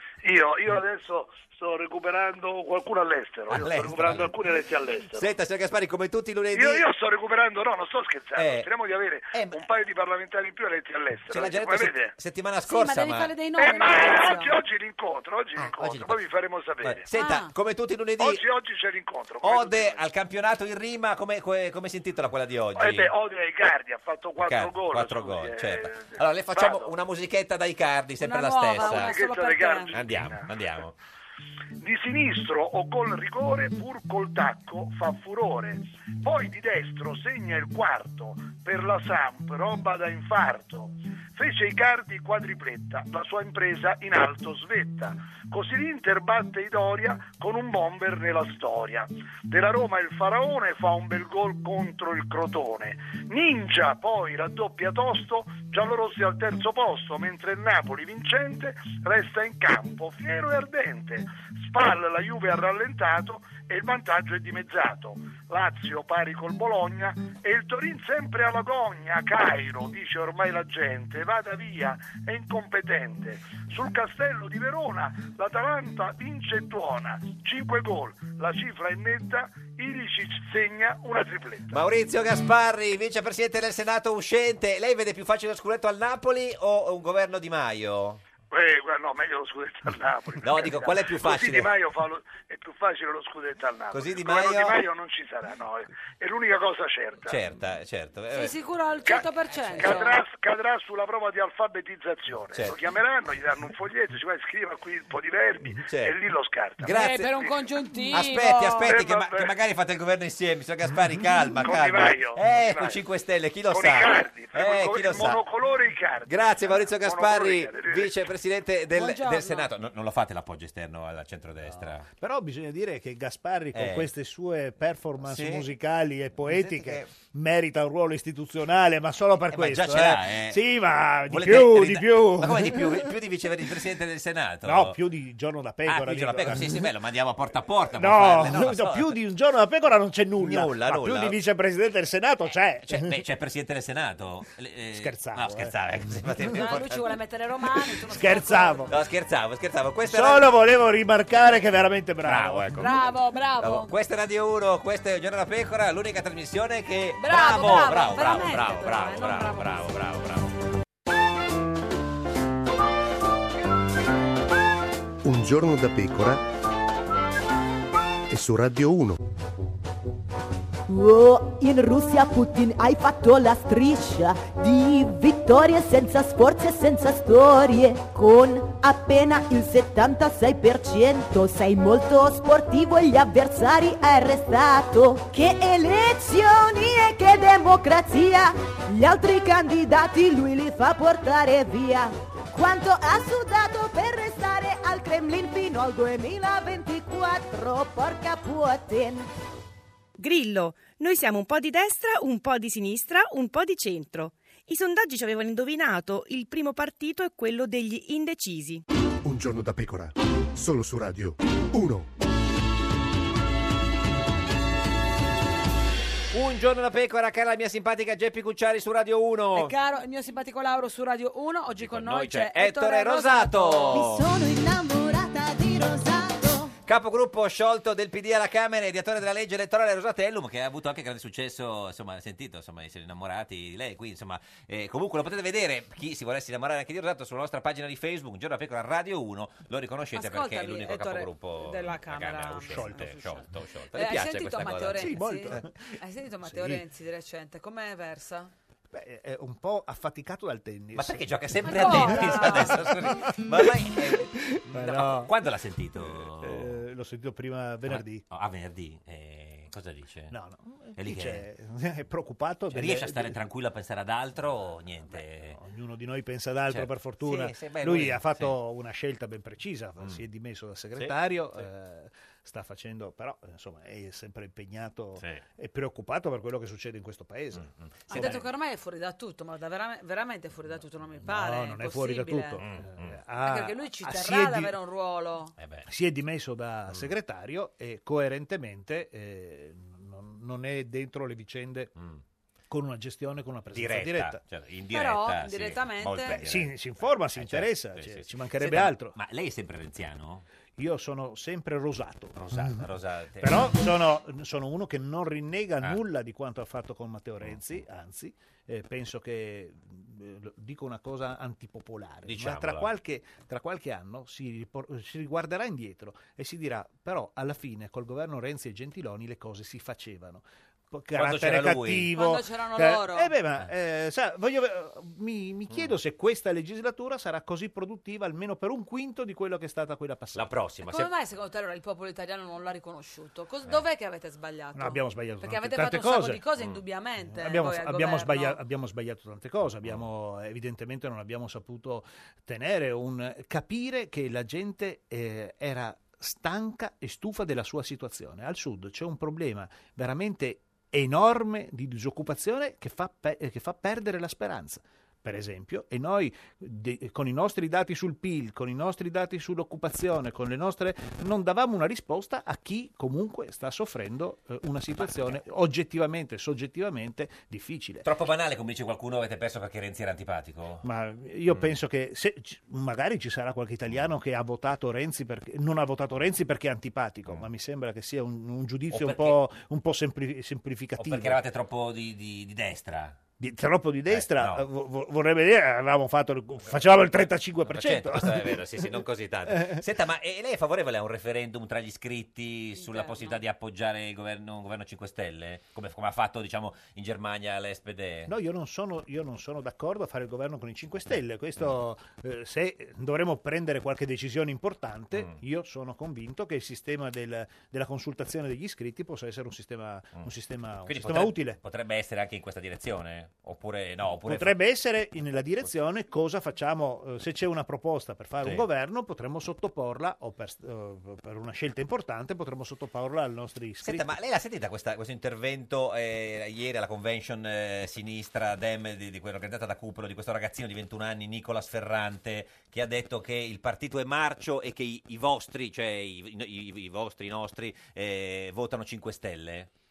Io, io adesso sto recuperando qualcuno all'estero, io sto All'estero, recuperando alcuni eletti all'estero. Senta, signor Gasparri, come tutti i lunedì... Io, io sto recuperando, no, non sto scherzando, Eh. speriamo di avere un paio di parlamentari in più eletti all'estero. Ce l'ha già perché detto se- come vede- settimana scorsa, ma... Ah, dei Eh, ma oggi, oggi l'incontro, oggi l'incontro, poi vi faremo sapere. Senta, come tutti i lunedì... Oggi, oggi c'è l'incontro. come tutti Ode al campionato in rima, come, come- come si intitola quella di oggi? Eh beh, odio Icardi, ha fatto 4 Ca- gol. quattro scusi, gol, eh. certo. Allora, le facciamo una musichetta da Icardi, sempre Una la nuova, stessa. una solo per te. Andiamo, andiamo. Di sinistro o col rigore pur col tacco fa furore. Poi di destro segna il quarto per la Samp, roba da infarto. Fece i cardi quadripletta, la sua impresa in alto svetta. Così l'Inter batte i Doria con un bomber nella storia. Della Roma il Faraone fa un bel gol contro il Crotone. Ninja poi raddoppia tosto, giallorossi al terzo posto, mentre il Napoli vincente resta in campo, fiero e ardente. Spal la Juve ha rallentato e il vantaggio è dimezzato. Lazio pari col Bologna e il Torin sempre alla gogna. Cairo, dice ormai la gente, vada via, è incompetente. Sul castello di Verona l'Atalanta vince e tuona. 5 gol, la cifra è netta, Ilicic segna una tripletta. Maurizio Gasparri, vicepresidente del Senato uscente. Lei vede più facile lo scudetto al Napoli o un governo Di Maio? Eh, guarda, no, meglio lo scudetto al Napoli. No, per dico, carità. qual è più Così facile? Di Maio fa lo- è più facile lo scudetto al Napoli. Così Di Il governo Maio- Di Maio non ci sarà, no. è- È l'unica cosa certa. Certo, certo. Eh, Sei sicuro al 100%? Cadrà, cadrà sulla prova di alfabetizzazione. Certo. Lo chiameranno, gli danno un foglietto, ci vai, scriva qui un po' di verbi Certo. e lì lo scarta. Grazie. Eh, per un congiuntivo. Aspetti, aspetti, Eh, che, ma- vabbè. che magari fate il governo insieme. Signor Gasparri, calma, Con Di calma. Maio, con eh, Di con Maio. 5 Stelle, chi lo Con sa? i cardi, eh, con chi i- lo sa? monocolore i cardi. Grazie Maurizio Monocolore i Gasparri, cardi, arrivederci. vicepresidente del, Buongiorno. del Senato. No, non lo fate l'appoggio esterno al centrodestra. Però bisogna dire che Gasparri con Eh. queste sue performance Sì. musicali e poetiche merita un ruolo istituzionale, ma solo per Eh, ma questo. già ce l'ha, eh. eh. Sì, ma di Volete più, rida- di più. Ma come di più? Più di vicepresidente del Senato? No, più di giorno da pecora. Ah, qui c'è la dico. pecora, sì, sì, beh, lo mandiamo a porta a porta. può No, farle, lo no, so. più di un giorno da pecora non c'è nulla. Nulla, ma nulla. più di vicepresidente del Senato c'è. Cioè, beh, c'è il presidente del Senato. Eh, Scherzavo, No, scherzavo. eh, così fate- No, lui ci vuole mettere Romani. tu non Scherzavo. No, scherzavo, scherzavo. Questa era- Solo volevo rimarcare che è veramente bravo. Bravo, ecco. sei- Bravo, bravo. Bravo. Questa è Radio 1, questa è Giorno della Pecora, l'unica trasmissione che... Bravo, bravo, bravo, bravo, veramente, eh, bravo, però, bravo, bravo, bravo, bravo, bravo. Un giorno da pecora e su Radio 1. Oh, in Russia Putin hai fatto la striscia di vittorie senza sforzi e senza storie. Con appena il 76% sei molto sportivo e gli avversari hai arrestato. Che elezioni e che democrazia! Gli altri candidati lui li fa portare via. Quanto ha sudato per restare al Kremlin fino al 2024, porca Putin. Grillo, noi siamo un po' di destra, un po' di sinistra, un po' di centro. I sondaggi ci avevano indovinato, il primo partito è quello degli indecisi. Un giorno da pecora, solo su Radio 1. Un giorno da Pecora, cara la mia simpatica Geppi Cucciari su Radio E Oh. 1. caro il mio simpatico Lauro su Radio 1, oggi con, Noi c'è Ettore Ettore Rosato. Capogruppo sciolto del PD alla Camera, ideatore della legge elettorale Rosatellum, che ha avuto anche grande successo, insomma, sentito, insomma, essere innamorati di lei qui, insomma. Eh, comunque lo potete vedere, chi si volesse innamorare anche di Rosato, sulla nostra pagina di Facebook, Giorno da Pecora Radio 1, lo riconoscete perché è Ascoltami, l'unico Ettore capogruppo della alla Camera. uscente. Sciolto, sciolto, sciolto. Eh, Le hai piace sentito questa Matteo cosa? Renzi? Eh, Hai sentito Matteo Sì. Renzi di recente? Com'è versa? Beh, è un po' affaticato dal tennis. Ma perché gioca sempre Ma a cosa? tennis adesso? Scusi. Ma ormai, eh, Ma no, no. quando l'ha sentito? Eh, l'ho sentito prima venerdì. Ah, ah, venerdì. Eh, cosa dice? No, no. È lì Dice- che è preoccupato. cioè, delle- riesce a stare tranquillo a pensare ad altro o niente? Ognuno di noi pensa ad altro, Certo. per fortuna. Sì, sì, beh, lui, lui, ha fatto una scelta ben precisa, si è dimesso da segretario, sì. eh, sta facendo, però insomma è sempre impegnato Sì. Mm, e preoccupato per quello che succede in questo paese. Ha detto che ormai è fuori da tutto, ma da vera- veramente è fuori da tutto, non mi pare. no, non è fuori da impossibile. Mm, tutto. Eh, ha- eh, Anche perché lui ci ha- terrà si è ad di- avere un ruolo. si è dimesso Mm. da segretario e coerentemente eh, non, non è dentro le vicende con una gestione, con una presenza Mm. Diretta, diretta. cioè, in diretta, Però, sì, direttamente- molto Eh, diretta. si, si informa, si interessa, Sì, cioè, certo, sì, sì. ci mancherebbe Senta, altro. Ma lei è sempre renziano? Mm. Io sono sempre rosato. Mm. Rosato, rosate. Però sono, sono uno che non rinnega Ah. nulla di quanto ha fatto con Matteo Renzi, anzi eh, penso che, eh, lo- dico una cosa antipopolare, ma tra Diciamola. qualche, tra qualche anno si, ripor- si riguarderà indietro e si dirà però alla fine col governo Renzi e Gentiloni le cose si facevano. po- Quando carattere c'era lui. cattivo. Quando c'erano Ca- loro. Eh beh, ma, eh, sa, voglio ve- mi, Mm. mi chiedo se questa legislatura sarà così produttiva almeno per un quinto di quello che è stata quella passata. La prossima. Come mai secondo te allora il popolo italiano non l'ha riconosciuto? Cos- Dov'è che avete sbagliato? Eh. No, abbiamo sbagliato Perché tante- avete fatto un tante sacco cose. di cose Mm. indubbiamente. Abbiamo, voi al abbiamo governo. sbaglia- abbiamo sbagliato tante cose, abbiamo, evidentemente non abbiamo saputo tenere un, capire che la gente eh, era stanca e stufa della sua situazione. Al sud c'è un problema veramente enorme di disoccupazione che fa, pe- eh, che fa perdere la speranza. Per esempio, e noi de- con i nostri dati sul PIL, con i nostri dati sull'occupazione, con le nostre. non davamo una risposta a chi comunque sta soffrendo eh, una situazione oggettivamente, soggettivamente difficile. Troppo banale, come dice qualcuno, avete perso perché Renzi era antipatico? Eh. Ma Mm. io penso che se, c- magari ci sarà qualche italiano che ha votato Renzi perché, non ha votato Renzi perché è antipatico, ma mi sembra che sia un, un giudizio Mm. O un po', un po' sempli- O semplificativo. perché eravate troppo di, di- di destra? Di- troppo di destra eh, vo- vo- vorrebbe dire avevamo fatto il- facevamo il 35%. certo, questo è vero, sì, sì, non così Eh. tanto. Senta, ma e lei è favorevole a un referendum tra gli iscritti sulla possibilità di appoggiare il governo, un governo 5 Stelle? Come, come ha fatto, diciamo, in Germania l'SPD? No, io non, sono, io non sono d'accordo a fare il governo con i 5 Stelle. Questo, eh, se dovremo prendere qualche decisione importante, Mm. io sono convinto che il sistema del- della consultazione degli iscritti possa essere un sistema, un sistema, un Mm. Quindi sistema potre- utile. Potrebbe essere anche in questa direzione? Oppure no? Oppure Potrebbe essere in- nella direzione cosa facciamo, eh, se c'è una proposta per fare Sì. un governo potremmo sottoporla o per, eh, per una scelta importante potremmo sottoporla ai nostri iscritti. Senta, ma lei l'ha sentita questa- questo intervento eh, ieri alla convention eh, sinistra Dem di, di quella organizzata da Cupolo di questo ragazzino di 21 anni, Nicolas Ferrante, che ha detto che il partito è marcio e che i, i vostri, cioè i, i- i vostri, i nostri, eh, votano 5 Stelle?